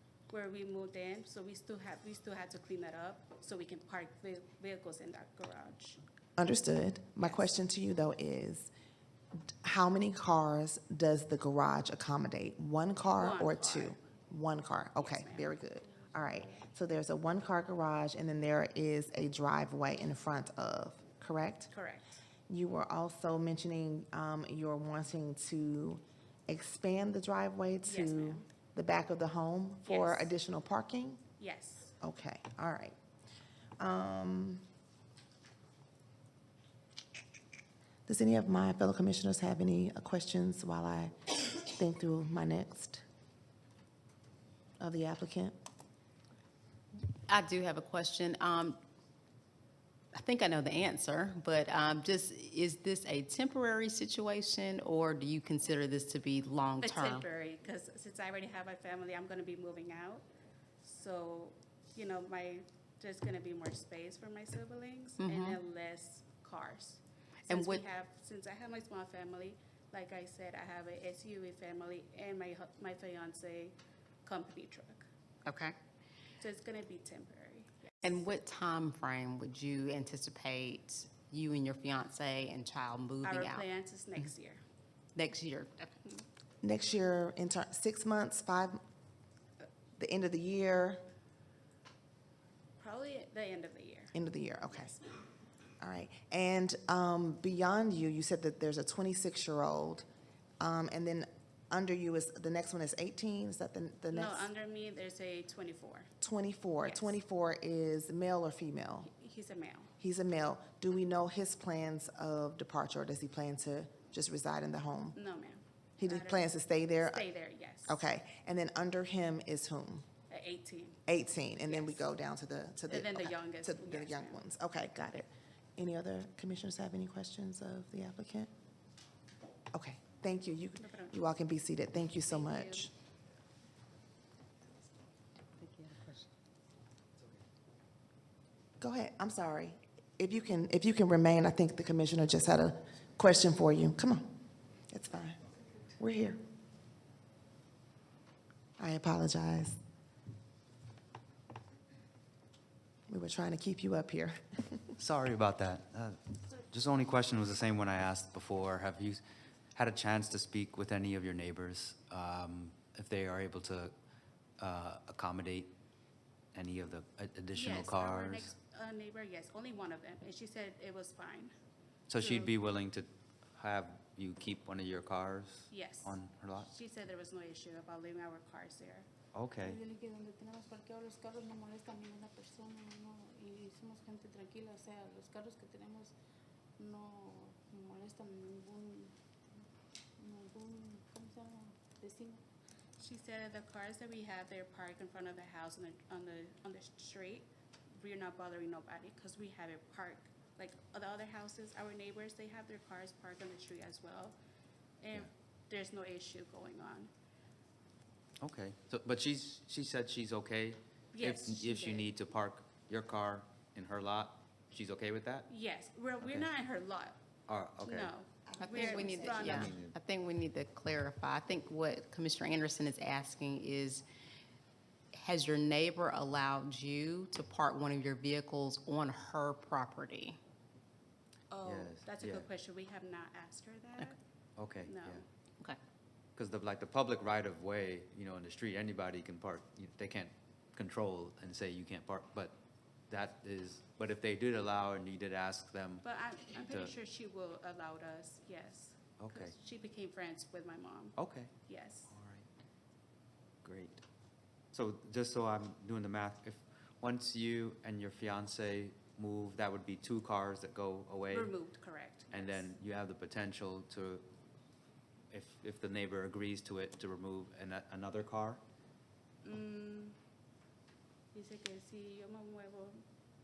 where we moved in, so we still have, we still had to clean that up so we can park ve- vehicles in that garage. Understood. My question to you, though, is d- how many cars does the garage accommodate? One car One or car. two? One car. Okay, very good. All right. So there's a one-car garage, and then there is a driveway in front of, correct? Correct. You were also mentioning um, you're wanting to expand the driveway Yes, to ma'am. the back of the home for Yes. additional parking? Yes. Okay, all right. Um, Does any of my fellow commissioners have any uh, questions while I think through my next of the applicant? I do have a question. Um, I think I know the answer, but um, just, is this a temporary situation, or do you consider this to be It's long-term? temporary, because since I already have a family, I'm gonna be moving out. So, you know, my, there's gonna be more space for my siblings and then less cars. Mm-hmm. And Since we what- have, since I have my small family, like I said, I have a SUV family and my, hu- my fiance company truck. Okay. So it's gonna be temporary. And what time frame would you anticipate you and your fiance and child Our moving out? Mm-hmm. plans is next year. Next year? Next year, in turn, six months, five, the end of the year, Probably at the end of the year. end of the year, okay. All right, and um, beyond you, you said that there's a 26-year-old, um, and then under you is, the next one is 18, is that the the No, next? under me, there's a twenty-four. 24. Yes. 24 is male or female? He's a male. He's a male. Do we know his plans of departure, or does he plan to just reside in the home? No, ma'am. He I just don't- plans to stay Uh, there? Stay there, yes. Okay, and then under him is whom? At eighteen. 18, and then we Yes. go down to the, to the. And then the okay, youngest, To the yes, young ma'am. ones, okay, got it. Any other commissioners have any questions of the applicant? Okay, thank you. You, problem. you all can be seated. Thank you so Thank you. much. Go ahead, I'm sorry. If you can, if you can remain, I think the commissioner just had a question for you. Come on, it's fine. We're here. I apologize. We were trying to keep you up here. Sorry about that. Uh, Just only question was the same one I asked before. Have you had a chance to speak with any of your neighbors? um, If they are able to uh, accommodate any of the a- additional Yes, Our cars? next uh, neighbor, yes, only one of them, and she said it was fine. So she'd be willing to have you keep one of your cars? Yes. On her lot? She said there was no issue about leaving our cars there. Okay. Yo le dije, donde tenemos parqueados los carros no molesta a ninguna persona no, y somos gente tranquila, o sea, los carros que tenemos no molestan ningún, ningún, ¿cómo se llama? Vecino. She said the cars that we have there parked in front of the house on the, on the, on the street, we're not bothering nobody, because we have it parked. Like, the other houses, our neighbors, they have their cars parked on the street as well, and there's no issue going on. Okay. So, but she's, she said she's okay? Yes, If, she if you did. need to park your car in her lot, she's okay with that? Yes, we're, Okay. we're not in her lot, Or, okay. no. I We're think we in need to, front of- yeah, I think we need to clarify. I think what Commissioner Anderson is asking is, has your neighbor allowed you to park one of your vehicles on her property? Oh, Yes, that's a yeah. good question, we have not asked her that. Okay, No. yeah. Okay. Because the, like, the public right-of-way, you know, in the street, anybody can park, You- they can't control and say you can't park, but that is, but if they did allow and you did ask them, But I'm, I'm pretty The- sure she will allow us, yes. 'Cause Okay. She became friends with my mom, okay, yes. all right, great. So just so I'm doing the math, if, once you and your fiance move, that would be two cars that go away? Removed, correct. And yes. then you have the potential to, if, if the neighbor agrees to it, to remove an, another car? Mm, Dice que si yo me muevo,